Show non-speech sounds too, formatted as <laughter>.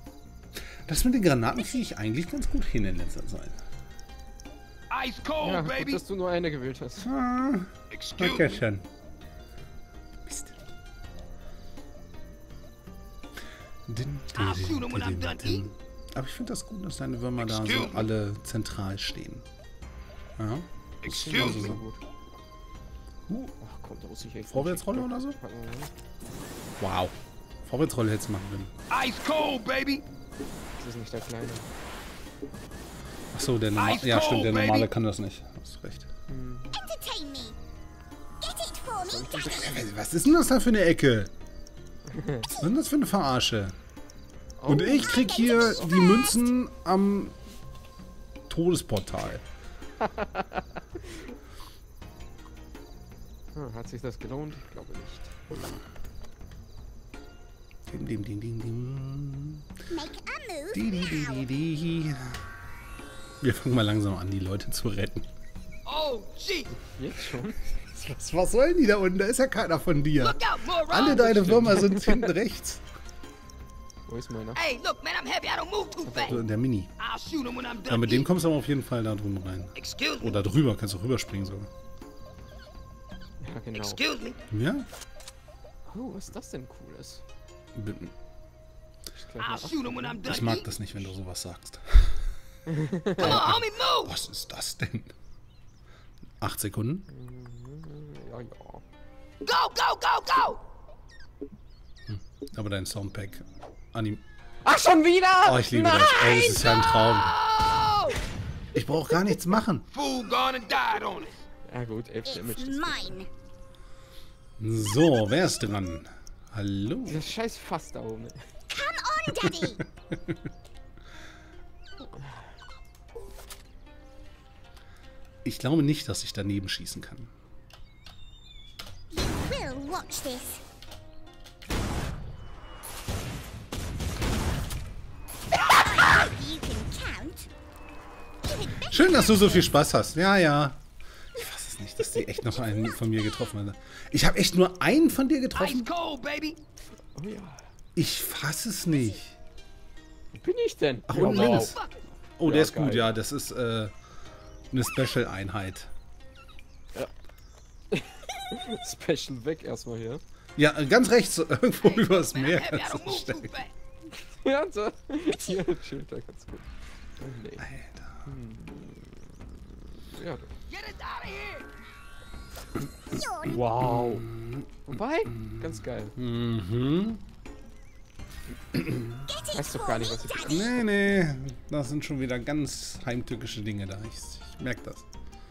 Das mit den Granaten kriege ich eigentlich ganz gut hin in letzter Zeit. Ice cold, Ja, baby. gut, dass du nur eine gewählt hast. Ah, me. schön. Mist. Din, I'm done eating. Aber ich finde das gut, dass deine Würmer da so me. alle zentral stehen. Ja. Excuse Also me. so. Uh, Ach komm, da muss ich echt. Vorwärtsrolle oder so? wow. Vorwärtsrolle hättest du machen können. Ice cold, baby. Das ist nicht der Kleine. Achso, der Norma Ice Ja, stimmt, der normale kann das nicht. Hast recht. Daddy. Was ist denn das da für eine Ecke? Was ist denn das für eine Verarsche? Und ich krieg hier die Münzen am Todesportal. Hm, <laughs> hat sich das gelohnt? Ich glaube nicht. Dim, dim, dim, dim, dim. Make a move Di, di, di, now. di, di. Wir fangen mal langsam an, die Leute zu retten. Oh, Jesus. Jetzt schon? Was, was sollen die da unten? Da ist ja keiner von dir. Out. Alle deine Würmer sind hinten rechts. Wo ist meiner? Hey, look, man, I'm happy I don't move too fast. Der Mini. Ja, mit dem kommst du aber auf jeden Fall da drum rein. Excuse me. Oder drüber, kannst du rüberspringen sogar. Ja, genau. Excuse me. Ja? Oh, was ist das denn Cooles? Ich. Ich mag das nicht, wenn du sowas sagst. Was ist das denn? Acht Sekunden? Ja, ja. Go, go, go, go. Aber dein Soundpack. Anim Ach, schon wieder! oh, ich liebe das. Ey, das ist ja ein Traum. Ich brauche gar nichts machen. Ja gut, 11 Damage. It's Das mine. So, wer ist dran? Hallo? Dieses scheiß Fass da oben. Come on, Daddy. <laughs> Ich glaube nicht, dass ich daneben schießen kann. Schön, dass du so viel Spaß hast. Ja, ja. Ich fasse es nicht, dass die echt noch einen von mir getroffen hat. Ich habe echt nur einen von dir getroffen? Oh. Ich fasse es nicht. Wo bin ich denn? Ach, unten links. Oh, der ist gut, ja. Das ist äh, eine Special-Einheit. <laughs> Special weg erstmal hier. Ja, ganz rechts, <laughs> irgendwo übers Meer. <laughs> Ja, so. Hier chillt er ganz gut. Oh nee. Ja, out of here. You're Wow. Wobei, ganz geil. Mhm. get it Weiß doch gar nicht, was ich-. Nee, nee. Das sind schon wieder ganz heimtückische Dinge da. Ich, ich merke das.